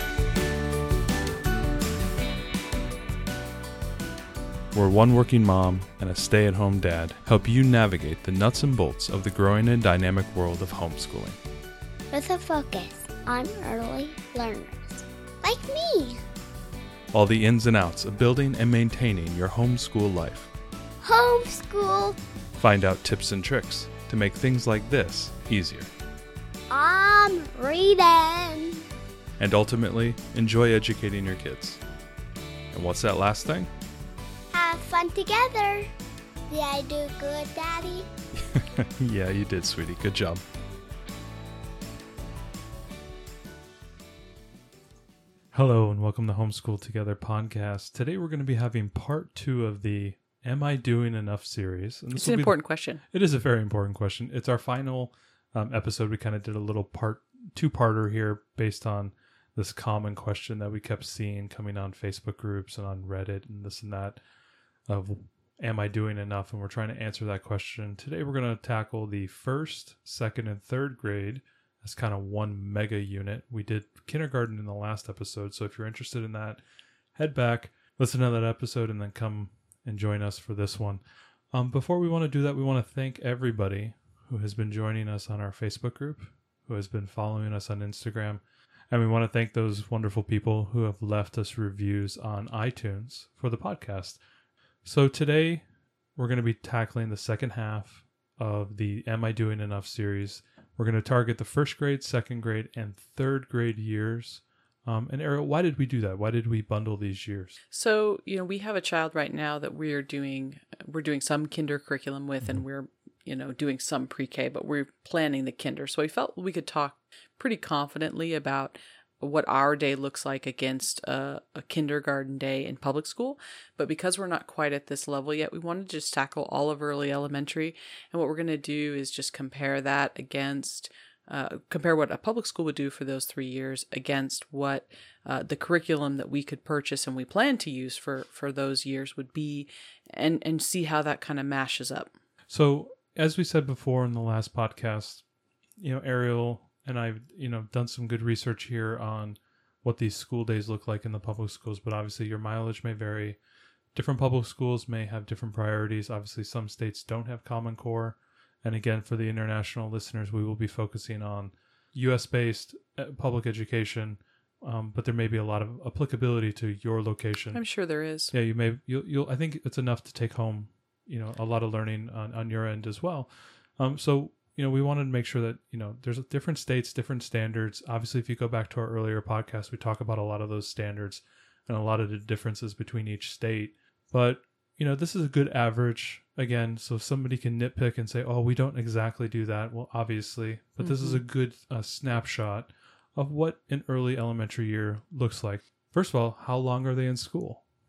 Where one working mom and a stay at home dad help you navigate the nuts and bolts of the growing and dynamic world of homeschooling. with a focus on early learners like me. All the ins and outs of building and maintaining your homeschool life. Homeschool. Find out tips and tricks to make things like this easier. I'm reading. And ultimately, enjoy educating your kids. And what's that last thing? Have fun together. Did I do good, Daddy? yeah, you did, sweetie. Good job. Hello, and welcome to Homeschool Together podcast. Today, we're going to be having part two of the "Am I Doing Enough?" series. And It's an important question. It is a very important question. It's our final um, episode. We kind of did a little part two-parter here based on this common question that we kept seeing coming on Facebook groups and on Reddit and this and that of am I doing enough? And we're trying to answer that question. Today we're going to tackle the first, second, and third grade as kind of one mega unit. We did kindergarten in the last episode, so if you're interested in that, head back, listen to that episode, and then come and join us for this one. Um, before we want to do that, we want to thank everybody who has been joining us on our Facebook group, who has been following us on Instagram, and we want to thank those wonderful people who have left us reviews on iTunes for the podcast. So today we're going to be tackling the second half of the Am I Doing Enough series. We're going to target the first grade, second grade, and third grade years. Um, and Ariel, why did we do that? Why did we bundle these years? So, you know, we have a child right now that we're doing we're doing some kinder curriculum with and we're, you know, doing some pre-K, but we're planning the kinder. So we felt we could talk pretty confidently about what our day looks like against a, a kindergarten day in public school. But because we're not quite at this level yet, we wanted to just tackle all of early elementary. And what we're going to do is just compare that against uh, compare what a public school would do for those three years against what uh, the curriculum that we could purchase and we plan to use for for those years would be, and and see how that kind of mashes up. So, as we said before in the last podcast, you know, Ariel and I've, you know, done some good research here on what these school days look like in the public schools, but obviously your mileage may vary. Different public schools may have different priorities. Obviously, some states don't have Common Core. And again, for the international listeners, we will be focusing on US based uh, public education, um, but there may be a lot of applicability to your location. I'm sure there is. yeah you may you'll, you'll i think it's enough to take home you know a lot of learning on, on your end as well. Um so you know we wanted to make sure that you know there's different states different standards. Obviously if you go back to our earlier podcast we talk about a lot of those standards and a lot of the differences between each state. But you know this is a good average again so somebody can nitpick and say oh we don't exactly do that well obviously but this is a good uh, snapshot of what an early elementary year looks like first of all how long are they in school